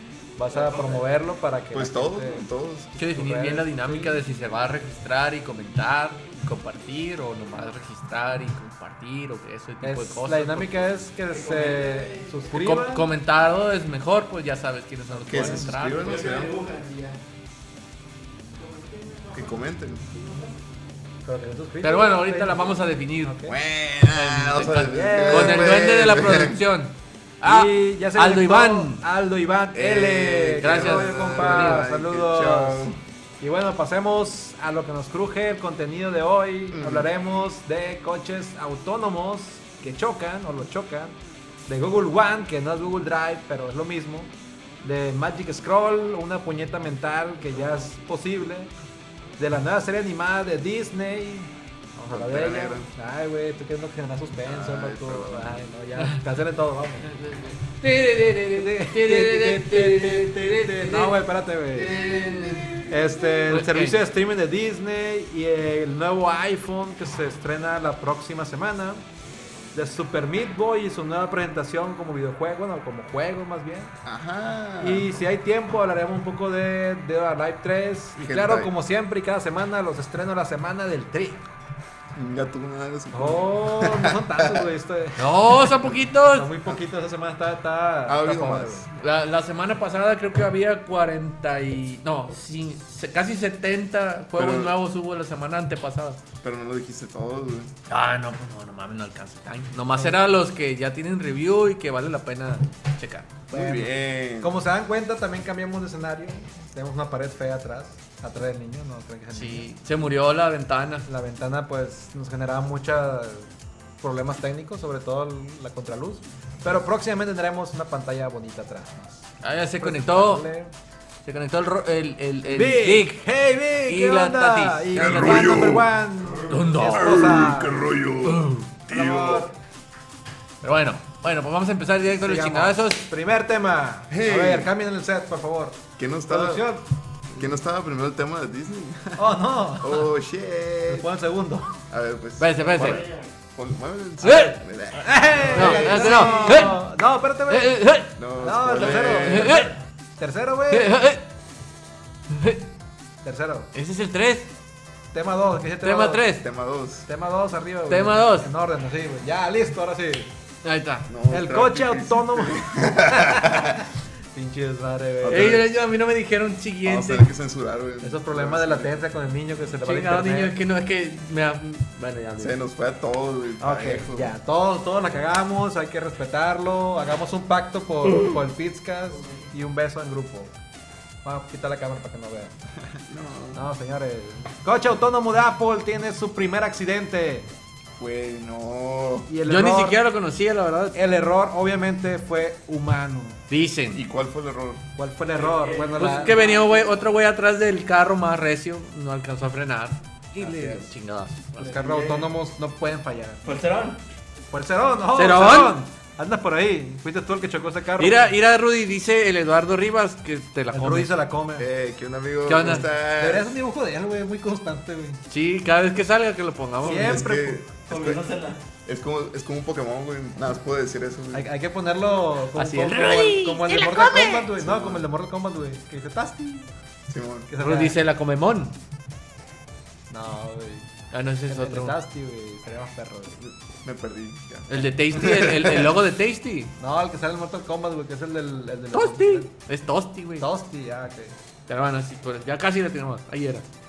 vas a promoverlo para que... Pues la todos, gente- todos. Hay que definir bien la dinámica de si se va a registrar y comentar y compartir o nomás registrar y compartir o que ese tipo Es- de Pues cosas. la dinámica es que se Porque suscriban. com- comentado es mejor, pues ya sabes quiénes son los que Que van a se entrar. suscriban, pues. o sea, que comenten. pero que se suscriban. Pero bueno, ahorita la vamos a definir. Ok. Buena, o sea, Con Con el güey. duende de la producción. Ah, y ya se Aldo conectó Iván. Aldo Iván L. Eh, gracias. Qué rollo, compa. Ay, qué Saludos. chao. Y bueno, pasemos a lo que nos cruje, el contenido de hoy. Hablaremos de coches autónomos que chocan o lo chocan. De Google One, que no es Google Drive, pero es lo mismo. De Magic Scroll, una puñeta mental que ya es posible. De la nueva serie animada de Disney. Vamos a hablar de Pantera ella. Ay, güey, tú quieres no generar suspenso, Ay, loco. perdón. Ay, no, ya. Cancelen todo, vamos. No, güey, espérate, güey. Este, el Ok. servicio de streaming de Disney y el nuevo iPhone que se estrena la próxima semana. De Super Meat Boy y su nueva presentación como videojuego, bueno, como juego más bien. Ajá. Y si hay tiempo hablaremos un poco de de Live 3. Y Hentai. claro, como siempre y cada semana, los estrenos la semana del tri. Ya tú nada de eso. Oh, no son tantos, güey. esto- No, son Son poquitos. muy poquitos, esa semana está... está Ha está habido pobre, más. güey. La, la semana pasada creo que había 40 y... No, cin- se- casi 70 juegos Pero- nuevos hubo la semana antepasada. Pero no lo dijiste todo, güey. Ah, no, pues no, no mames, no alcanza. Ay, Nomás eran los que ya tienen review y que vale la pena checar. Bueno. Muy bien. Como se dan cuenta, también cambiamos de escenario. Tenemos una pared fea atrás, atrás del niño, no creo que sea el niño. Sí, se murió la ventana. La ventana pues nos generaba muchos problemas técnicos, sobre todo la contraluz. Pero próximamente tendremos una pantalla bonita atrás. Ah, ya se conectó. Presentable. Se conectó el... ro- el, el, el Big, Vic. hey Big, Y ¿qué la onda? Tatis. Y ¿Qué number rollo? one, number one. ¿Dónde? Esposa. rollo! Por favor, Pero bueno, bueno, pues vamos a empezar directo a los sigamos. chingadazos. Primer tema. Hey. A ver, cambien el set, por favor. ¿Quién no estaba? Producción. ¿Quién no estaba primero el tema de Disney? Oh no. Oh, Se shit. fue el segundo. A ver, pues. Espérense, espérense. Mueve. Pon- mueve el- ¡Eh! No, ese no. este no. No, espérate, güey. Eh, eh, eh, No, No, el spoiler. tercero. eh, Tercero, eh, güey. eh, eh. Tercero. Ese es el 3. Tema 2. ¿qué es el Tema dos? 3. Tema 2. Tema 2 arriba, güey. Tema dos. En orden, así, güey. Ya, listo, ahora sí. Ahí está. el coche autónomo. Pinche desmadre, Ok. güey. Ey, yo- yo- a mí no me dijeron Vamos a siguiente. tener que censurar, güey. Esos problemas de latencia con el niño que se le va Chingado, a niño, es que no, es que me da- Bueno, ya. Se nos fue a todos, güey. parejo. Ok, ya, todos, todos la cagamos, hay que respetarlo. Hagamos un pacto por, por el Pizcas y un beso en grupo. Vamos a quitar la cámara para que no vean. No. señores. Coche autónomo de Apple tiene su primer accidente. Güey, no. Y el Yo ni error- siquiera lo conocía, la verdad. El error, obviamente, fue humano. Dicen. ¿Y cuál fue el error? ¿Cuál fue el error? bueno, Pues la- que venía un güey- otro güey atrás del carro más recio, no alcanzó a frenar. Y Así le es. chingadas. Los carros autónomos no pueden fallar. Polterón. Por el Cerón, no, Cerón. Cerón. Andas por ahí. Fuiste tú el que chocó ese carro. Mira, mira Rudy, dice el Eduardo Rivas que te la El come. Rudy se la come. Eh, ¿qué onda, amigo? ¿Qué onda? ¿Cómo estás? Deberías un dibujo de él, güey. Muy constante, güey. Sí, cada vez que salga que lo pongamos. Sí, Es Siempre, que- pu- es que- Olvidósela. es como, es como un Pokémon, güey. Nada más puedo decir eso, güey. Hay, hay que ponerlo como, Así como- es. como el, Rudy, como el se de la Mortal come. Kombat, güey. No, como el de Mortal Kombat, güey. Que dice Tasty. Simón. Que se Rudy se la comemón. No, güey. Ah, no, ese El, es el de otro. Tasty, güey. Sería más perro, güey. Me perdí. ya. El de Tasty, el, el- el logo de Tasty. No, el que sale en Mortal Kombat, güey. Que es el del. El de los- Tosti. Es Tosti, güey. Tosti, ya, ok. Pero bueno, sí, pues, ya casi la tenemos. Ahí era.